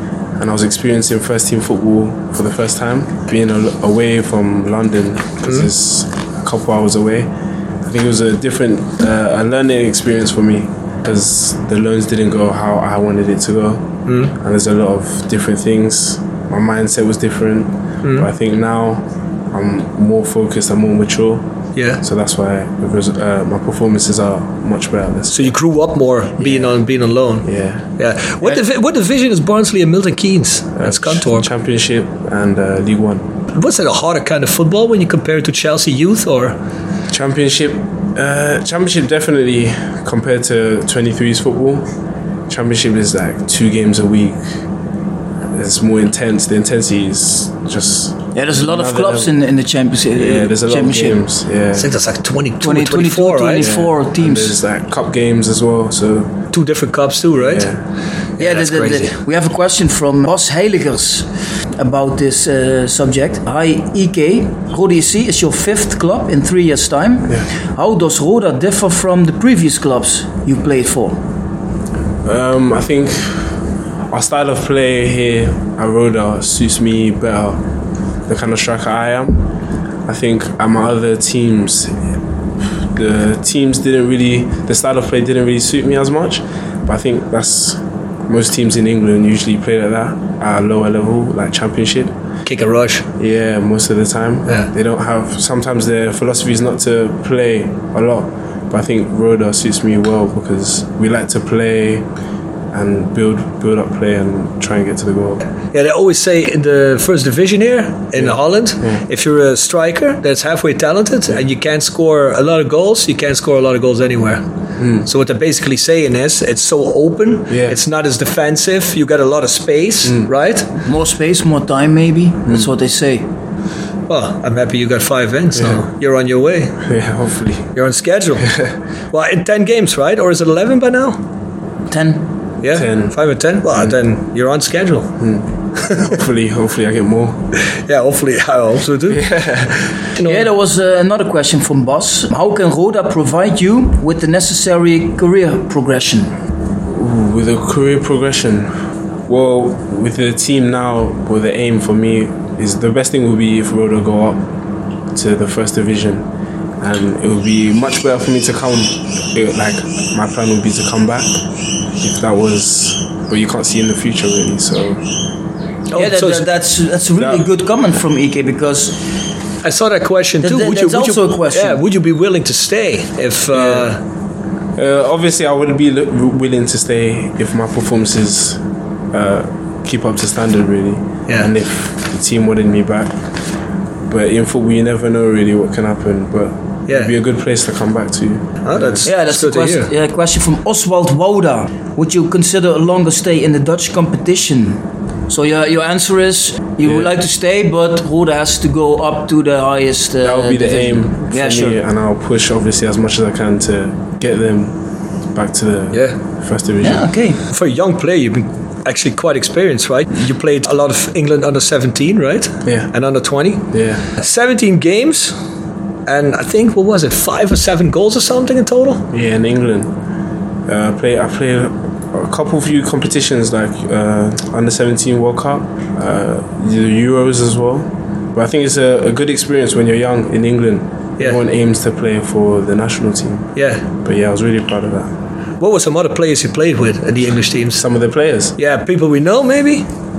and I was experiencing first team football for the first time, being a- away from London because Mm-hmm. it's a couple hours away. I think it was a different, uh, a learning experience for me because the loans didn't go how I wanted it to go, Mm-hmm. and there's a lot of different things. My mindset was different, Mm-hmm. but I think now I'm more focused, I'm more mature. Yeah. So that's why the res- uh, my performances are much better. This. So you grew up more being on being on loan. yeah. Yeah. Uh, What divi- what division is Barnsley and Milton Keynes? That's Scunthorpe. Championship and uh, League One. Was it a harder kind of football when you compare it to Chelsea youth or Championship, uh, championship definitely compared to 23's football. Championship is like two games a week. It's more intense. The intensity is just Yeah, there's a lot of Another clubs in, in the champions, uh, yeah. There's a lot of championship. games. Yeah. I think that's like 22 20, 24, 24, right? Yeah. 24 And teams. There's like cup games as well. So Two different cups too, right? yeah. Yeah, the- that's the- the- crazy. we have a question from Bas Heiligers about this uh, subject. Hi, EK. Roda EC is your fifth club in three years' time. Yeah. How does Roda differ from the previous clubs you played for? Um, I think our style of play here at Roda suits me better. The kind of striker I am. I think at my other teams, the teams didn't really, the style of play didn't really suit me as much. But I think that's most teams in England usually play like that at a lower level, like Championship. Kick and rush. Yeah, most of the time. Yeah. They don't have. Sometimes their philosophy is not to play a lot, but I think Roda suits me well because we like to play and build build up play and try and get to the goal. Yeah, they always say in the first division here in Holland, if you're a striker that's halfway talented and you can't score a lot of goals, you can't score a lot of goals anywhere. So what they're basically saying is, it's so open, Hmm. Yeah. Hmm. it's not as defensive. You get a lot of space, right? More space, more time, maybe. That's what they say. Well, I'm happy you got five wins. Now you're on your way. Yeah, hopefully. You're on schedule. well, in ten games, right? Or is it eleven by now? Ten. Yeah, 10. five or ten. Well, then you're on schedule. Hopefully, hopefully I get more. Yeah, hopefully I also do. You know, Yeah, there was uh, another question from Bas. How can Roda provide you with the necessary career progression? With a career progression, well, with the team now, well, the aim for me is the best thing would be if Roda go up. to the first division, and it would be much better for me to come. It, like my plan would be to come back if that was, but you can't see in the future really. So yeah, that, Oh, so it's- that, that's that's a really Oh, Yeah. good comment from EK because I saw that question That- too. that- would you, that's would you, also a question. Yeah, would you be willing to stay if? Uh, uh, obviously, I would be lo- willing to stay if my performances uh, keep up to standard really, Yeah. and if the team wanted me back. But in football, you never know really what can happen. But Yeah. it'd be a good place to come back to. oh, that's yeah, that's good the to question. hear. Yeah, question from Oswald Wouda. Would you consider a longer stay in the Dutch competition? So your your answer is you would Yeah. like to stay, but Roda has to go up to the highest. Uh, That would be the aim division. for Yeah, me, sure. and I'll push obviously as much as I can to get them back to the Yeah. first division. Yeah, okay. For a young player, you've been actually quite experienced, right? You played a lot of England under 17, right? Yeah. And under 20. Yeah, 17 games, and I think what was it, five or seven goals or something in total? yeah, in England, uh, I play. I played a couple few competitions like uh, under seventeen World Cup, uh, the Euros as well. But I think it's a, a good experience when you're young in England. Yeah. Everyone aims to play for the national team. Yeah. But yeah, I was really proud of that. What were some other players you played with in the English teams? Some of the players Yeah, people we know maybe.